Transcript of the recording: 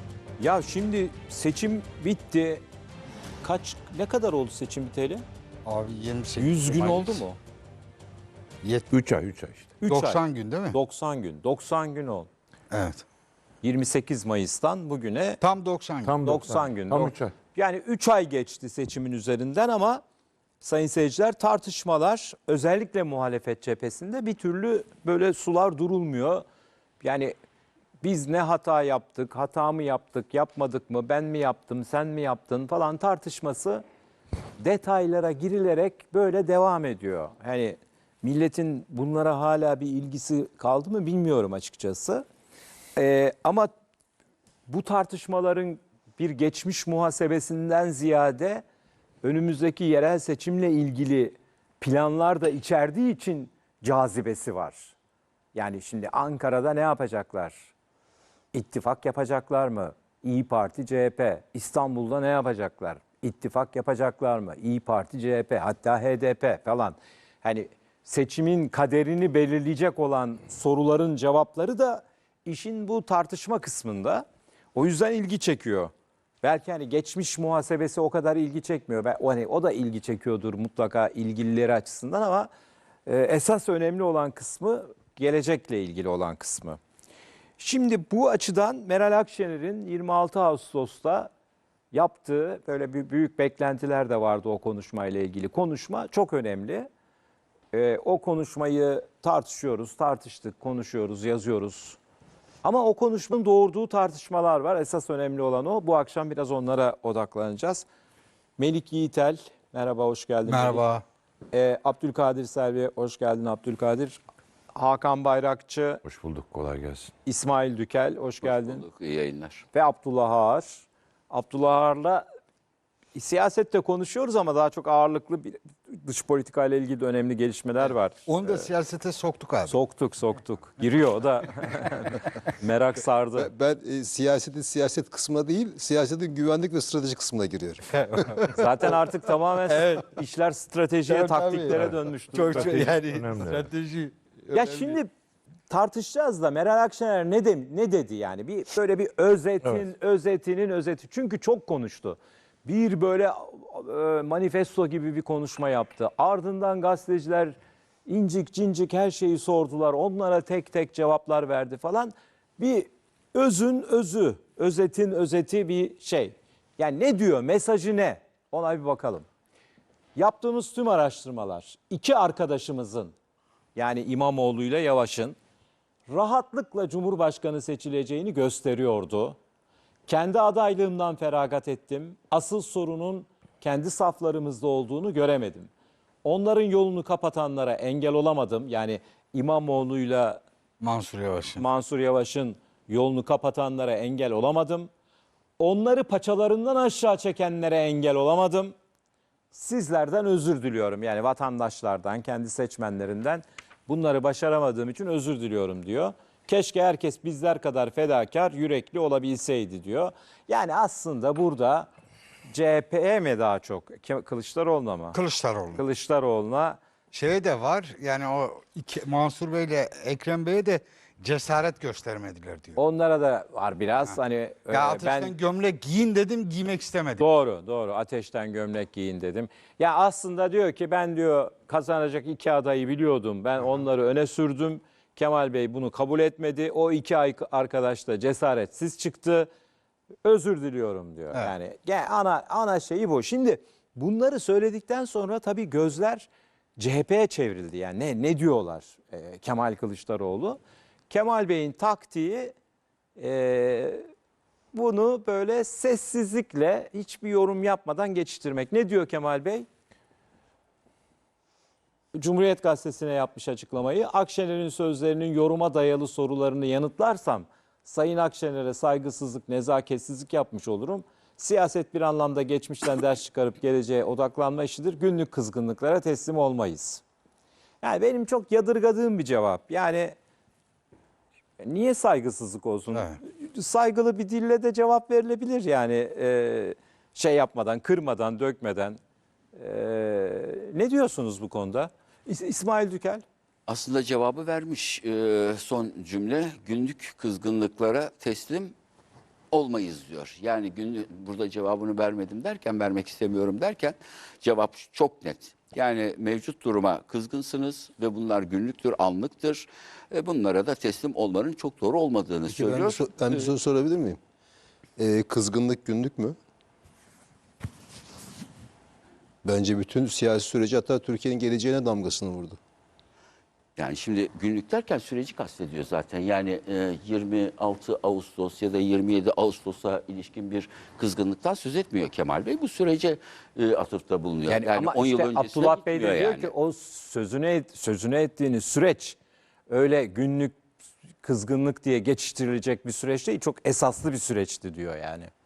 Ya şimdi seçim bitti. Kaç ne kadar oldu seçim biteli? Abi 28. 100 gün oldu mu? Yet- 3 ay 3 ay işte. 3 90 ay. gün değil mi? 90 gün. 90 gün oldu. evet. 28 Mayıs'tan bugüne Tam 90 gün. Tam 90 gün. Tam O- 3 ay. Yani 3 ay geçti seçimin üzerinden ama sayın seyirciler tartışmalar özellikle muhalefet cephesinde bir türlü böyle sular durulmuyor. Yani biz ne hata yaptık, hata mı yaptık, yapmadık mı, ben mi yaptım, sen mi yaptın falan tartışması detaylara girilerek böyle devam ediyor. Hani milletin bunlara hala bir ilgisi kaldı mı bilmiyorum açıkçası. Ee, ama bu tartışmaların bir geçmiş muhasebesinden ziyade önümüzdeki yerel seçimle ilgili planlar da içerdiği için cazibesi var. Yani şimdi Ankara'da ne yapacaklar? İttifak yapacaklar mı? İyi Parti CHP. İstanbul'da ne yapacaklar? İttifak yapacaklar mı? İyi Parti CHP hatta HDP falan. Hani seçimin kaderini belirleyecek olan soruların cevapları da işin bu tartışma kısmında. O yüzden ilgi çekiyor. Belki hani geçmiş muhasebesi o kadar ilgi çekmiyor. O, hani o da ilgi çekiyordur mutlaka ilgilileri açısından ama e, esas önemli olan kısmı gelecekle ilgili olan kısmı. Şimdi bu açıdan Meral Akşener'in 26 Ağustos'ta yaptığı böyle bir büyük beklentiler de vardı o konuşmayla ilgili. Konuşma çok önemli. Ee, o konuşmayı tartışıyoruz, tartıştık, konuşuyoruz, yazıyoruz. Ama o konuşmanın doğurduğu tartışmalar var. Esas önemli olan o. Bu akşam biraz onlara odaklanacağız. Melik Yiğitel, merhaba, hoş geldin. Melik. Merhaba. Ee, Abdülkadir Selvi, hoş geldin Abdülkadir. Hakan Bayrakçı, Hoş bulduk. Kolay gelsin. İsmail Dükel, hoş geldin. bulduk. İyi yayınlar. Ve Abdullah Ağar. Abdullah Ağar'la siyasette konuşuyoruz ama daha çok ağırlıklı bir dış politika ile ilgili de önemli gelişmeler var. Onu da siyasete soktuk abi. Soktuk soktuk. Giriyor o da merak sardı. Ben e, siyasetin siyaset kısmına değil, siyasetin güvenlik ve strateji kısmına giriyorum. Zaten artık tamamen işler stratejiye, Tabii, tabii. taktiklere Evet. dönmüştür. Çok çok yani önemli. strateji. Ya şimdi tartışacağız da Meral Akşener ne de, ne dedi yani? Bir böyle bir özetin özetinin özeti. Çünkü çok konuştu. Bir böyle e, manifesto gibi bir konuşma yaptı. Ardından gazeteciler incik cincik her şeyi sordular. Onlara tek tek cevaplar verdi falan. Bir özün özü, özetin özeti bir şey. Yani ne diyor? Mesajı ne? Ona bir bakalım. Yaptığımız tüm araştırmalar iki arkadaşımızın yani İmamoğlu ile Yavaş'ın rahatlıkla Cumhurbaşkanı seçileceğini gösteriyordu. Kendi adaylığımdan feragat ettim. Asıl sorunun kendi saflarımızda olduğunu göremedim. Onların yolunu kapatanlara engel olamadım. Yani İmamoğlu'yla Mansur Yavaş'ın. Mansur Yavaş'ın yolunu kapatanlara engel olamadım. Onları paçalarından aşağı çekenlere engel olamadım. Sizlerden özür diliyorum. Yani vatandaşlardan, kendi seçmenlerinden bunları başaramadığım için özür diliyorum diyor. Keşke herkes bizler kadar fedakar, yürekli olabilseydi diyor. Yani aslında burada CHP'ye mi daha çok, Kılıçdaroğlu'na mı? Kılıçdaroğlu. Kılıçdaroğlu'na Şeye de var yani o iki, Mansur Bey ile Ekrem Bey'e de cesaret göstermediler diyor. onlara da var biraz. Hani e, ya ateşten ben gömlek giyin dedim giymek istemedim. Doğru, doğru. Ateşten gömlek giyin dedim. Ya aslında diyor ki ben diyor kazanacak iki adayı biliyordum. Ben onları öne sürdüm. Kemal Bey bunu kabul etmedi. O iki ay arkadaş da cesaretsiz çıktı. Özür diliyorum diyor. Evet. Yani ya ana ana şeyi bu. Şimdi bunları söyledikten sonra tabii gözler CHP'ye çevrildi. Yani ne ne diyorlar e, Kemal Kılıçdaroğlu? Kemal Bey'in taktiği e, bunu böyle sessizlikle hiçbir yorum yapmadan geçiştirmek. Ne diyor Kemal Bey? Cumhuriyet Gazetesi'ne yapmış açıklamayı. Akşener'in sözlerinin yoruma dayalı sorularını yanıtlarsam Sayın Akşener'e saygısızlık, nezaketsizlik yapmış olurum. Siyaset bir anlamda geçmişten ders çıkarıp geleceğe odaklanma işidir. Günlük kızgınlıklara teslim olmayız. Yani benim çok yadırgadığım bir cevap. Yani niye saygısızlık olsun? Saygılı bir dille de cevap verilebilir yani e, şey yapmadan, kırmadan, dökmeden. E, ne diyorsunuz bu konuda? İs- İsmail Dükel? Aslında cevabı vermiş Ee, son cümle günlük kızgınlıklara teslim olmayız diyor. Yani günlük burada cevabını vermedim derken vermek istemiyorum derken cevap çok net. Yani mevcut duruma kızgınsınız ve bunlar günlüktür, anlıktır. E, bunlara da teslim olmanın çok doğru olmadığını Peki ben bir, söylüyor. so- ben bir soru sorabilir miyim? Ee, kızgınlık günlük mü? Bence bütün siyasi süreci hatta Türkiye'nin geleceğine damgasını vurdu. Yani şimdi günlük derken süreci kastediyor zaten. Yani e, 26 Ağustos ya da 27 Ağustos'a ilişkin bir kızgınlıktan söz etmiyor Kemal Bey. Bu sürece e, atıfta bulunuyor. Yani, Yani, ama 10 yıl işte öncesine Abdullah Bey de diyor yani. ki o sözüne et, sözüne ettiğiniz süreç öyle günlük kızgınlık diye geçiştirilecek bir süreç değil. Çok esaslı bir süreçti diyor yani.